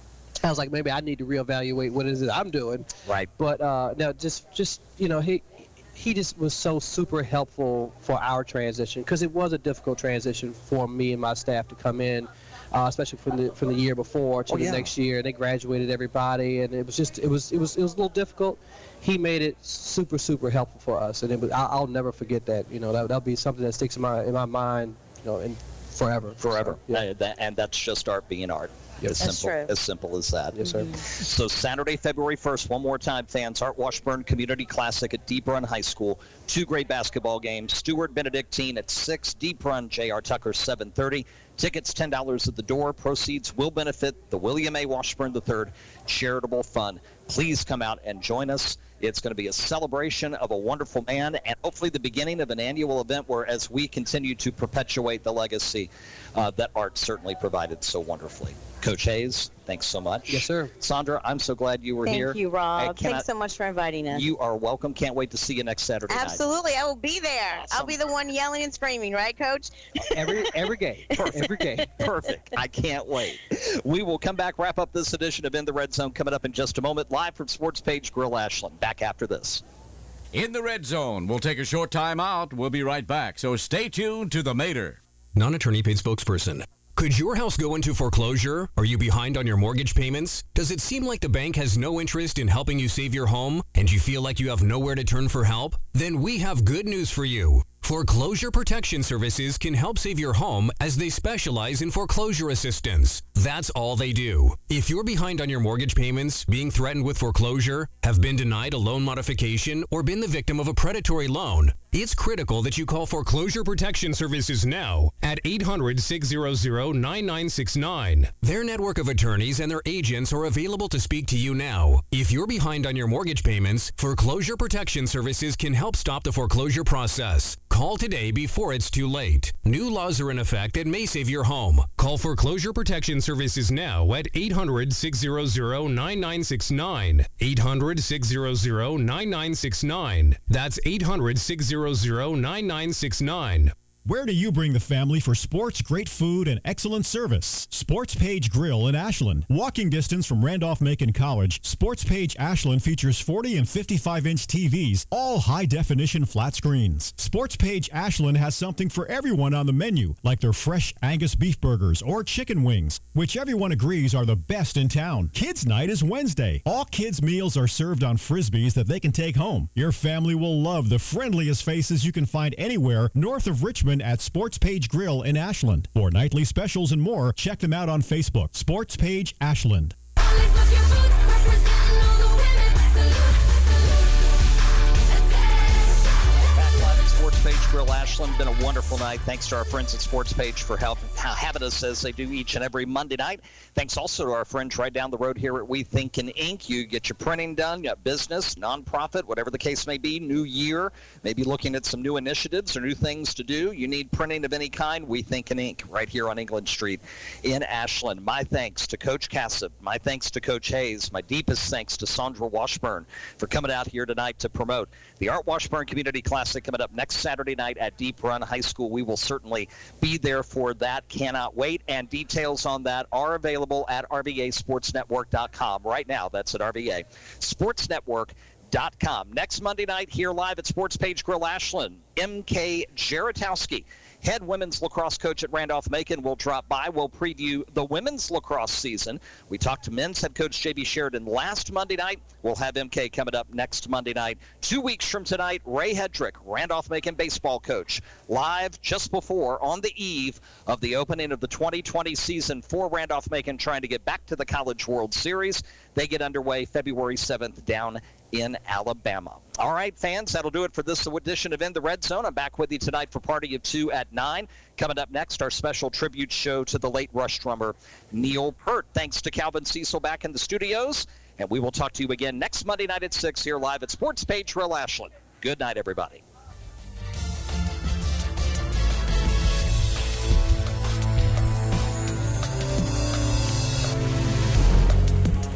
I was like, maybe I need to reevaluate what is it I'm doing. Right. But uh, no, just just you know, he he just was so super helpful for our transition because it was a difficult transition for me and my staff to come in, uh, especially from the from the year before to Oh, the yeah. next year. And they graduated everybody, and it was just it was it was it was a little difficult. He made it super super helpful for us, and it was, I, I'll never forget that. You know, that that'll be something that sticks in my in my mind. You know, and forever. forever. So, yeah. Uh, that- and that's just art being art. As That's simple, true. as simple as that. Yes, sir. So Saturday, February 1st, one more time, fans, Art Washburn Community Classic at Deep Run High School. Two great basketball games. Steward Benedictine at 6, Deep Run J.R. Tucker 7:30. Tickets $10 at the door. Proceeds will benefit the William A. Washburn III Charitable Fund. Please come out and join us. It's going to be a celebration of a wonderful man and hopefully the beginning of an annual event where as we continue to perpetuate the legacy uh, that Art certainly provided so wonderfully. Coach Hayes, thanks so much. Yes, sir. Sondra, I'm so glad you were Thank here. you, Rob. Thanks so much for inviting us. You are welcome. Can't wait to see you next Saturday night. Absolutely, I will be there. I'll be the one yelling and screaming, right, Coach? Every every game, every game. Perfect. I can't wait. We will come back, wrap up this edition of In the Red Zone coming up in just a moment, live from Sports Page Grille Ashland. Back after this. In the red zone, we'll take a short time out. We'll be right back. So stay tuned to the Mater. Non attorney paid spokesperson. Could your house go into foreclosure? Are you behind on your mortgage payments? Does it seem like the bank has no interest in helping you save your home and you feel like you have nowhere to turn for help? Then we have good news for you. Foreclosure Protection Services can help save your home as they specialize in foreclosure assistance. That's all they do. If you're behind on your mortgage payments, being threatened with foreclosure, have been denied a loan modification, or been the victim of a predatory loan, it's critical that you call Foreclosure Protection Services now at 800 600 9969. Their network of attorneys and their agents are available to speak to you now. If you're behind on your mortgage payments, Foreclosure Protection Services can help stop the foreclosure process. Call today before it's too late. New laws are in effect that may save your home. Call Foreclosure Protection Services now at 800 600 9969. 800 600 9969. That's 800 600 9969. Where do you bring the family for sports, great food, and excellent service? Sports Page Grille in Ashland. Walking distance from Randolph Macon College, Sports Page Ashland features 40 and 55 inch TVs, all high definition flat screens. Sports Page Ashland has something for everyone on the menu, like their fresh Angus beef burgers or chicken wings, which everyone agrees are the best in town. Kids Night is Wednesday. All kids' meals are served on frisbees that they can take home. Your family will love the friendliest faces you can find anywhere north of Richmond at Sports Page Grille in Ashland. For nightly specials and more, check them out on Facebook. Sports Page Ashland. Page Grille Ashland. Been a wonderful night. Thanks to our friends at Sports Page for help, having us as they do each and every Monday night. Thanks also to our friends right down the road here at We Think in Ink. You get your printing done, you business, nonprofit, whatever the case may be, new year, maybe looking at some new initiatives or new things to do. You need printing of any kind, We Think in Ink right here on England Street in Ashland. My thanks to Coach Kassab. My thanks to Coach Hayes. My deepest thanks to Sondra Washburn for coming out here tonight to promote the Art Washburn Community Classic coming up next Saturday night at Deep Run High School. We will certainly be there for that. Cannot wait. And details on that are available at RVASportsNetwork.com right now. That's at RVA Sports Network. Dot com. Next Monday night here live at Sports Page Grille Ashland, MK Jaratowski head women's lacrosse coach at Randolph Macon, will drop by. We'll preview the women's lacrosse season. We talked to men's head coach J.B. Sheridan last Monday night. We'll have MK coming up next Monday night. Two weeks from tonight, Ray Hedrick, Randolph Macon baseball coach, live just before on the eve of the opening of the 2020 season for Randolph Macon, trying to get back to the College World Series. They get underway February 7th down in Alabama. All right, fans, that'll do it for this edition of In the Red Zone. I'm back with you tonight for Party of Two at 9. Coming up next, our special tribute show to the late Rush drummer Neil Peart. Thanks to Calvin Cecil back in the studios. And we will talk to you again next Monday night at 6 here live at Sports Page Grille Ashland. Good night, everybody.